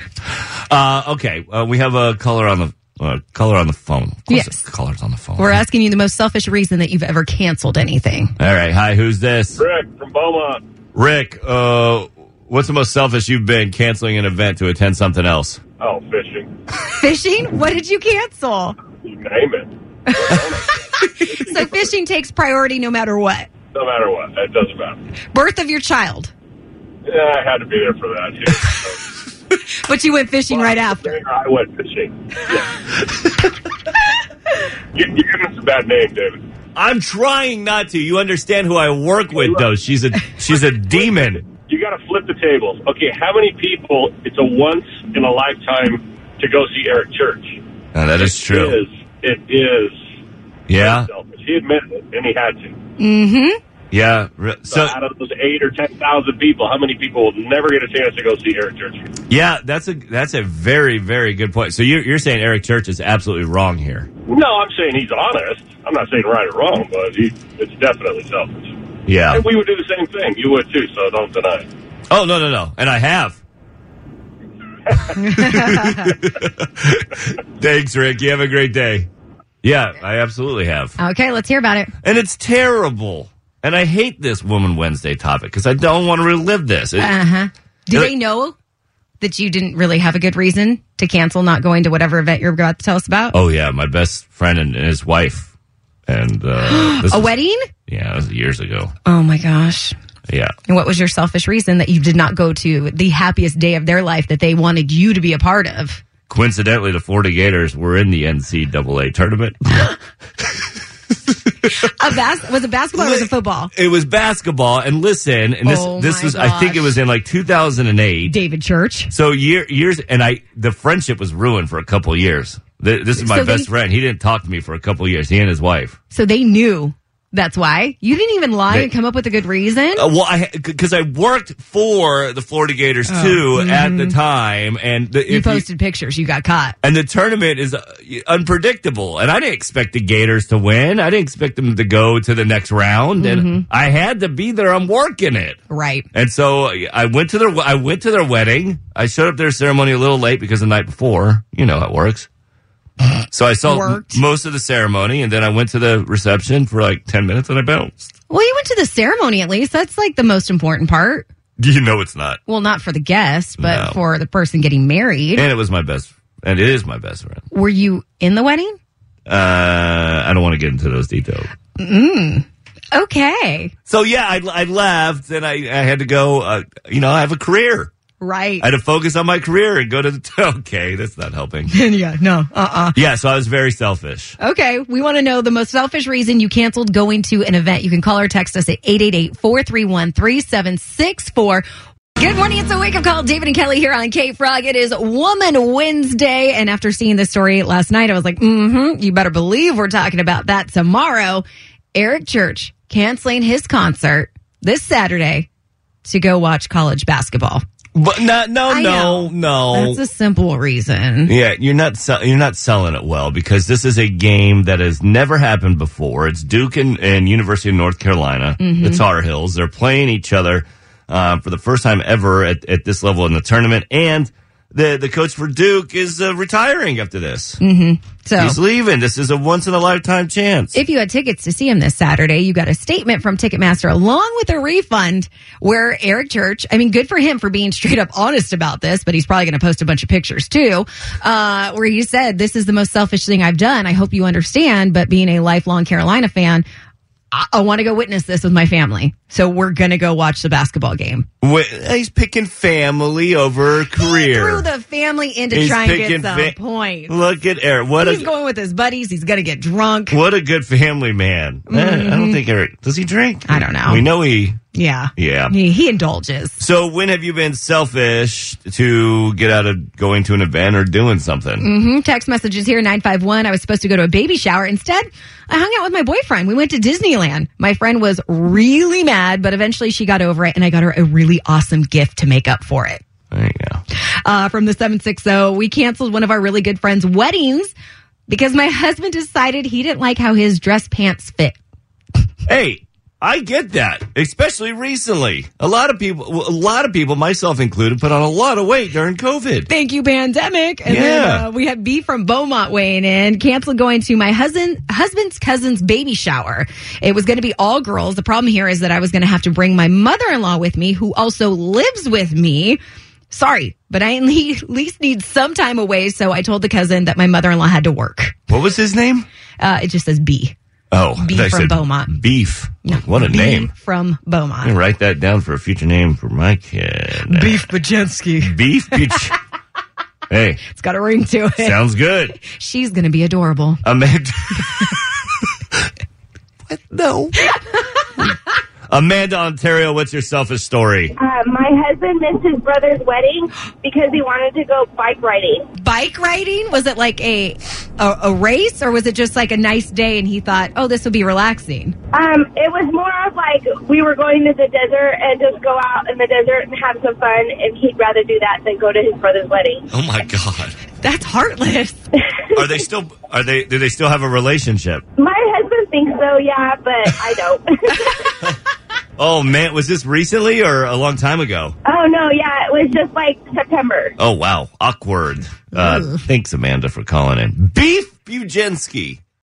uh, okay, uh, we have a caller on the uh, caller on the phone. Of course Yes. the caller's on the phone. We're asking you the most selfish reason that you've ever canceled anything. All right, hi, who's this? Rick from Beaumont. Rick. Uh, what's the most selfish you've been canceling an event to attend something else? Oh, fishing. Fishing? What did you cancel? You name it. So fishing takes priority no matter what. No matter what. It doesn't matter. Birth of your child. Yeah, I had to be there for that, too. But you went fishing right after. I went fishing. Yeah. you, you give us a bad name, David. I'm trying not to. You understand who I work with, though. She's a she's a demon. You got to flip the tables. Okay, how many people, it's a once in a lifetime to go see Eric Church? Uh, that is true. It is. It is Yeah, selfish. He admitted it, and he had to. Mm-hmm. yeah. Re- So, So out of those eight or 10,000 people, how many people will never get a chance to go see Eric Church? yeah, that's a that's a very very good point. So you're you're saying Eric Church is absolutely wrong here. No, I'm saying he's honest. I'm not saying right or wrong, but he, it's definitely selfish. Yeah. And we would do the same thing. You would too, so don't deny it. Oh no no no, and I have. Thanks, Rick. You have a great day. Yeah, I absolutely have. Okay, let's hear about it. and it's terrible. And I hate this Woman Wednesday topic because I don't want to relive this. It- Uh huh. Do Uh, they know that you didn't really have a good reason to cancel not going to whatever event you're about to tell us about? oh yeah, my best friend and, and his wife, and uh, this a was- wedding? Yeah, this was years ago. Oh my gosh. Yeah. And what was your selfish reason that you did not go to the happiest day of their life that they wanted you to be a part of? Coincidentally, the Florida Gators were in the NCAA tournament. A bas- was it basketball or was it football? It was basketball, and listen, and this Oh this my was I think it gosh. was in like 2008. David Church. So year, years, and I the friendship was ruined for a couple years. Th- This is my So they- best friend. He didn't talk to me for a couple years. He and his wife. So they knew that's why. You didn't even lie They- and come up with a good reason. Uh, well, I because I worked for the Florida Gators too at the time, and the, Oh. Mm-hmm. you if you- posted pictures. You got caught. And the tournament is uh, unpredictable. And I didn't expect the Gators to win. I didn't expect them to go to the next round. And I had to be there. I'm working it. Right. And so I went to their I went to their wedding. I showed up to their ceremony a little late because the night before, you know how it works. So I saw Worked. m- most of the ceremony, and then I went to the reception for like ten minutes, and I bounced. Well, you went to the ceremony at least. That's like the most important part. You know it's not. Well, not for the guest, but No. for the person getting married. And it was my best, and it is my best friend. Were you in the wedding? Uh, I don't want to get into those details. Okay. So yeah, I, I left and I, I had to go. Uh, you know, I have a career. Right. I had to focus on my career and go to the. Okay, that's not helping. yeah. No. Uh. Yeah, so I was very selfish. uh Okay. We want to know the most selfish reason you canceled going to an event. You can call or text us at 888-431-3764. Good morning. It's a wake up call. David and Kelly here on K Frog. It is Woman Wednesday. And after seeing this story last night, I was like, mm hmm, you better believe we're talking about that tomorrow. Eric Church canceling his concert this Saturday to go watch college basketball. But not, no, I no, no. That's a simple reason. yeah, you're not sell- you're not selling it well because this is a game that has never happened Mm-hmm. before. It's Duke and, and University of North Carolina, the Tar Heels. They're playing each other. uh, for the first time ever at, at this level in the tournament. And the the coach for Duke is uh, retiring after this. So He's leaving. This is a once in a lifetime chance. If you had tickets to see him this Saturday, you got a statement from Ticketmaster along with a refund where Eric Church, I mean, good for him for being straight up honest about this, but he's probably going to post a bunch of pictures too, uh, where he said, This is the most selfish thing I've done. I hope you understand, but being a lifelong Carolina fan, I, I want to go witness this with my family. So we're going to go watch the basketball game. Wait, he's picking family over career. Threw the family in to He's try and get picking some fa- points. Look at Eric. What He's a going with his buddies. He's going to get drunk. what a good family man. Eh, I don't think Eric does. He drink? Mm-hmm. I don't know. We know he. Yeah. Yeah. He, he indulges. So when have you been selfish to get out of going to an event or doing something? Mhm. Text messages here 951. I was supposed to go to a baby shower. Instead, I hung out with my boyfriend. We went to Disneyland. My friend was really mad, but eventually she got over it and I got her a really awesome gift to make up for it. There you go. Uh, from the 760, we canceled one of our really good friends' weddings because my husband decided he didn't like how his dress pants fit. Hey, I get that, especially recently. A lot of people, a lot of people, myself included, put on a lot of weight during COVID. Thank you, pandemic. And then Yeah. uh, we have B from Beaumont weighing in. Canceled going to my husband husband's cousin's baby shower. It was going to be all girls. The problem here is that I was going to have to bring my mother in law with me, who also lives with me. Sorry, but I at le- at least need some time away. So I told the cousin that my mother in law had to work. What was his name? Uh, it just says B. Oh, I Beef thought you from said Beaumont. Beef. What a B name. from Beaumont. I'm gonna write that down for a future name for my kid. Beef Bajensky. Beef. Beach. hey, It's got a ring to it. sounds good. She's going to be adorable. Amanda. what? No. Amanda Ontario, what's your selfish story? Uh, my husband missed his brother's wedding because he wanted to go bike riding. bike riding? Was it like a, a a race, or was it just like a nice day and he thought, oh, this would be relaxing? Um, it was more of like we were going to the desert and just go out in the desert and have some fun, and he'd rather do that than go to his brother's wedding. Oh my god. That's heartless. Are they still are they do they still have a relationship? My husband thinks so, yeah, but I don't. Oh man, was this recently or a long time ago? oh no, yeah, it was just like September. Oh wow, awkward. Uh, thanks Amanda for calling in. Beef Bujenski.